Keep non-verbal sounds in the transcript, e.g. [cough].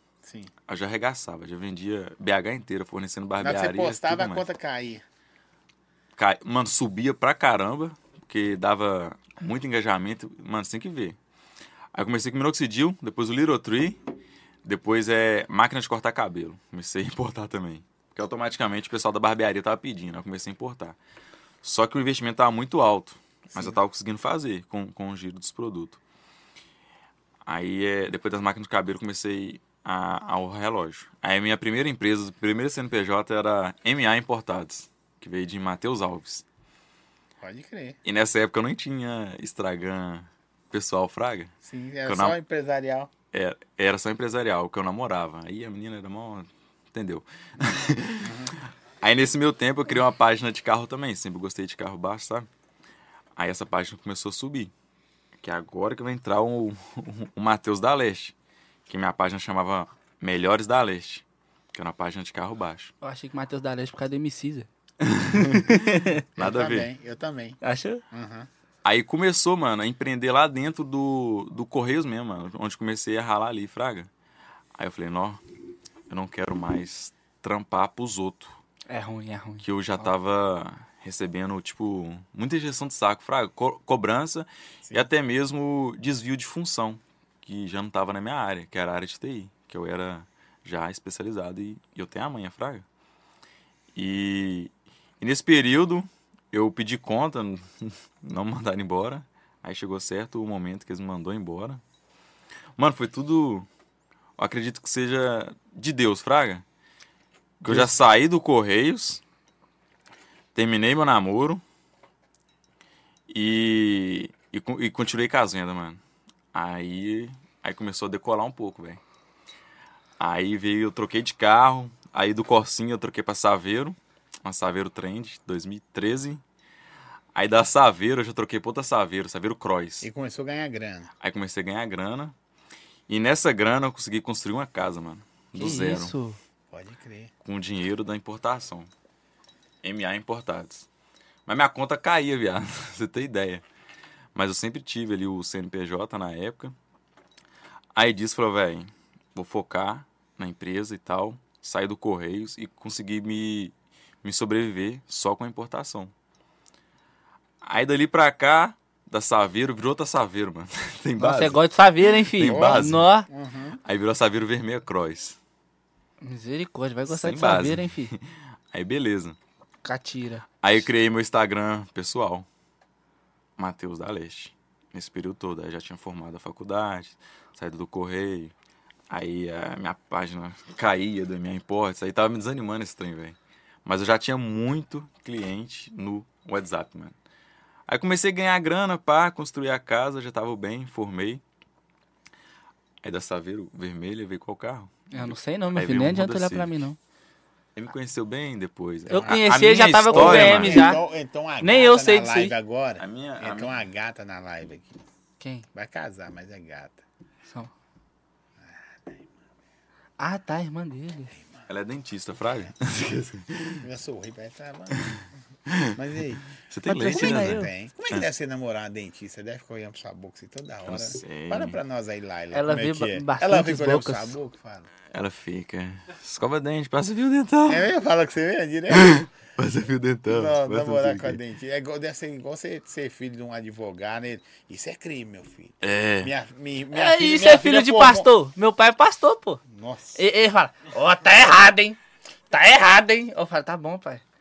Sim. Eu já arregaçava, já vendia BH inteira, fornecendo Na hora barbearia. que você postava, tudo a mais. conta caía. Ca- Mano, subia pra caramba, porque dava muito engajamento. Mano, você tem que ver. Aí eu comecei com minoxidil, depois o Little Tree, depois é máquina de cortar cabelo. Comecei a importar também. Porque automaticamente o pessoal da barbearia tava pedindo, aí eu comecei a importar. Só que o investimento tava muito alto, mas eu tava conseguindo fazer com, com o giro dos produtos. Aí, é, depois das máquinas de cabelo, eu comecei a, ao relógio. Aí, minha primeira empresa, o primeiro CNPJ era MA Importados, que veio de Matheus Alves. Pode crer. E nessa época eu nem tinha Instagram pessoal fraga. Sim, era Que eu só não- empresarial. Era, era só empresarial, que eu namorava. Aí a menina era mó... Entendeu? [laughs] Aí nesse meu tempo eu criei uma página de carro também. Sempre gostei de carro baixo, sabe? Aí essa página começou a subir. Que é agora que vai entrar o, o Matheus da Leste. Que minha página chamava Melhores da Leste, que é na página de carro baixo. Eu achei que Matheus da Leste por causa do MC, Zé. Nada eu a ver. Também, eu também. Achou? Aham. Aí começou, mano, a empreender lá dentro do, do Correios mesmo, mano, onde comecei a ralar ali, fraga. Aí eu falei, nó, eu não quero mais trampar pros outros. É ruim, é ruim. Que eu já tava recebendo, tipo, muita injeção de saco, fraga, co- cobrança e até mesmo desvio de função, que já não tava na minha área, que era a área de TI, que eu era já especializado e, e eu tenho a manha, fraga. E, e nesse período eu pedi conta, [laughs] não [laughs] me mandaram embora. Aí chegou certo o momento que eles me mandou embora. Mano, foi tudo. Eu acredito que seja de Deus, Fraga. Que eu já saí do Correios, terminei meu namoro e, e, co- e continuei com as vendas, mano. Aí, aí começou a decolar um pouco, velho. Aí veio, eu troquei de carro. Aí do Corsinha eu troquei pra Saveiro, uma Saveiro Trend 2013. Aí da Saveiro eu já troquei pra outra Saveiro, Saveiro Cross. E começou a ganhar grana. Aí comecei a ganhar grana. E nessa grana eu consegui construir uma casa, mano. Do Que zero. Isso. Pode crer. Com o dinheiro da importação. MA Importados. Mas minha conta caía, viado. [laughs] pra Você tem ideia. Mas eu sempre tive ali o CNPJ na época. Aí disso falou, velho, vou focar na empresa e tal. Saí do Correios e consegui me, me sobreviver só com a importação. Aí dali pra cá, da Saveiro, virou outra Saveiro, mano. [laughs] Tem base? Nossa, é igual de saveiro, hein, filho? Tem base? Nó. Uhum. Aí virou Saveiro Vermelha Cross. Misericórdia, vai gostar Sem de base. saveiro, hein, [laughs] filho? Aí beleza. Catira. Aí eu criei meu Instagram pessoal, Matheus da Leste. Nesse período todo, aí eu já tinha formado a faculdade, saído do correio. Aí a minha página [laughs] caía da minha importa, aí tava me desanimando esse trem, velho. Mas eu já tinha muito cliente no WhatsApp, mano. Aí comecei a ganhar grana, pá, construir a casa, já tava bem, formei. Aí da Saveiro Vermelha veio qual carro? Eu não sei não, meu Aí filho. veio Nem um adianta Honda olhar pra Civic. mim, não. Ele me conheceu bem depois. Eu A- a conheci, ele já minha tava com história, VM mano, já. Então, então a Nem gata eu sei na disso live aí. agora. A minha- a Então a gata na live aqui. Quem? Vai casar, mas é gata. São. Ah, tá, a irmã dele. Ela é [laughs] dentista, Fraga. Eu sorri pra ela. tá, mano. Mas e aí? Você tem Mas leite, como é né? que Zé? Eu? Tem. Como é que deve ser namorar uma dentista? Deve ficar olhando pra sua boca assim toda hora. né? sei. Fala pra nós aí, Laila. Ela como é vê que é? ba- Ela bastantes fica olhando pra bocas. sua boca e fala. Ela fica. Escova dente, passa fio dental. É, eu falo que você vê direto. Passa fio dental. Não, passa namorar Tá, sei com a o quê. dentista. É igual, deve ser igual você ser filho de um advogado. né? Isso é crime, meu filho. É. Minha, mi- minha É, filha- isso minha é filho filha de formou- pastor. Meu pai é pastor, pô. Nossa. E- Ele fala, ó, tá errado, hein? Tá errado, hein? Eu falo, tá bom, pai.